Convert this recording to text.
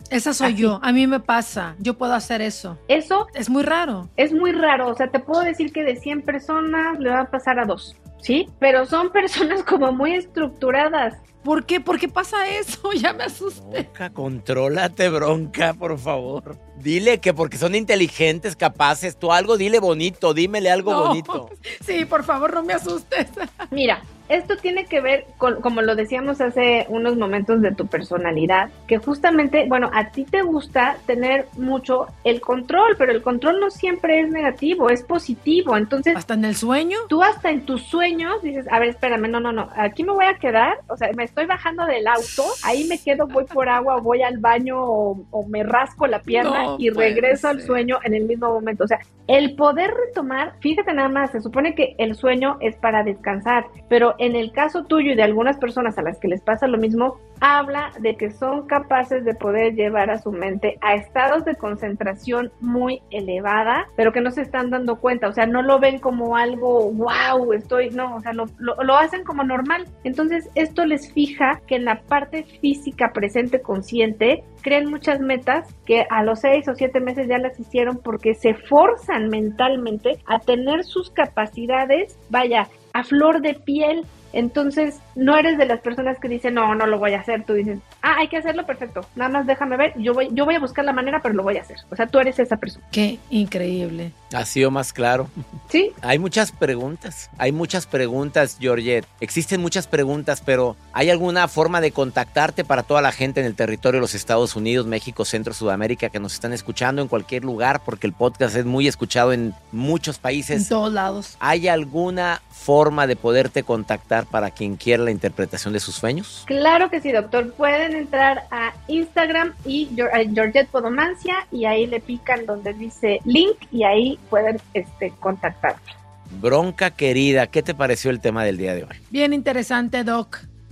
Esa soy yo, a mí me pasa, yo puedo hacer eso. Eso es muy raro. Es muy raro, o sea, te puedo decir que de 100 personas le va a pasar a dos, ¿sí? Pero son personas como muy estructuradas. ¿Por qué? ¿Por qué pasa eso? Ya me asusté. Bronca, contrólate, bronca, por favor. Dile que porque son inteligentes, capaces, tú algo dile bonito, dímele algo bonito. Sí, por favor, no me asustes. Mira, esto tiene que ver con, como lo decíamos hace unos momentos, de tu personalidad, que justamente, bueno, a ti te gusta tener mucho el control, pero el control no siempre es negativo, es positivo. Entonces, hasta en el sueño, tú hasta en tus sueños dices, a ver, espérame, no, no, no, aquí me voy a quedar, o sea, me estoy bajando del auto, ahí me quedo, voy por agua, voy al baño o, me rasco la pierna y regreso al sueño en el mismo momento. O sea, el poder retomar, fíjate nada más, se supone que el sueño es para descansar, pero en el caso tuyo y de algunas personas a las que les pasa lo mismo, habla de que son capaces de poder llevar a su mente a estados de concentración muy elevada, pero que no se están dando cuenta, o sea, no lo ven como algo, wow, estoy, no, o sea, lo, lo, hacen como normal. Entonces, esto les fija que en la parte física presente consciente, creen muchas metas que a los seis o siete meses ya las hicieron porque se forzan mentalmente a tener sus capacidades, vaya, a flor de piel. Entonces, no eres de las personas que dicen, no, no lo voy a hacer. Tú dices, ah, hay que hacerlo perfecto. Nada más déjame ver. Yo voy, yo voy a buscar la manera, pero lo voy a hacer. O sea, tú eres esa persona. Qué increíble. Ha sido más claro. Sí. Hay muchas preguntas. Hay muchas preguntas, Georgette. Existen muchas preguntas, pero ¿hay alguna forma de contactarte para toda la gente en el territorio de los Estados Unidos, México, Centro, Sudamérica que nos están escuchando en cualquier lugar? Porque el podcast es muy escuchado en muchos países. En todos lados. ¿Hay alguna forma de poderte contactar para quien quiera la interpretación de sus sueños? Claro que sí, doctor. Pueden entrar a Instagram y Georgette Podomancia y ahí le pican donde dice link y ahí pueden este, contactarme. Bronca querida, ¿qué te pareció el tema del día de hoy? Bien interesante, Doc.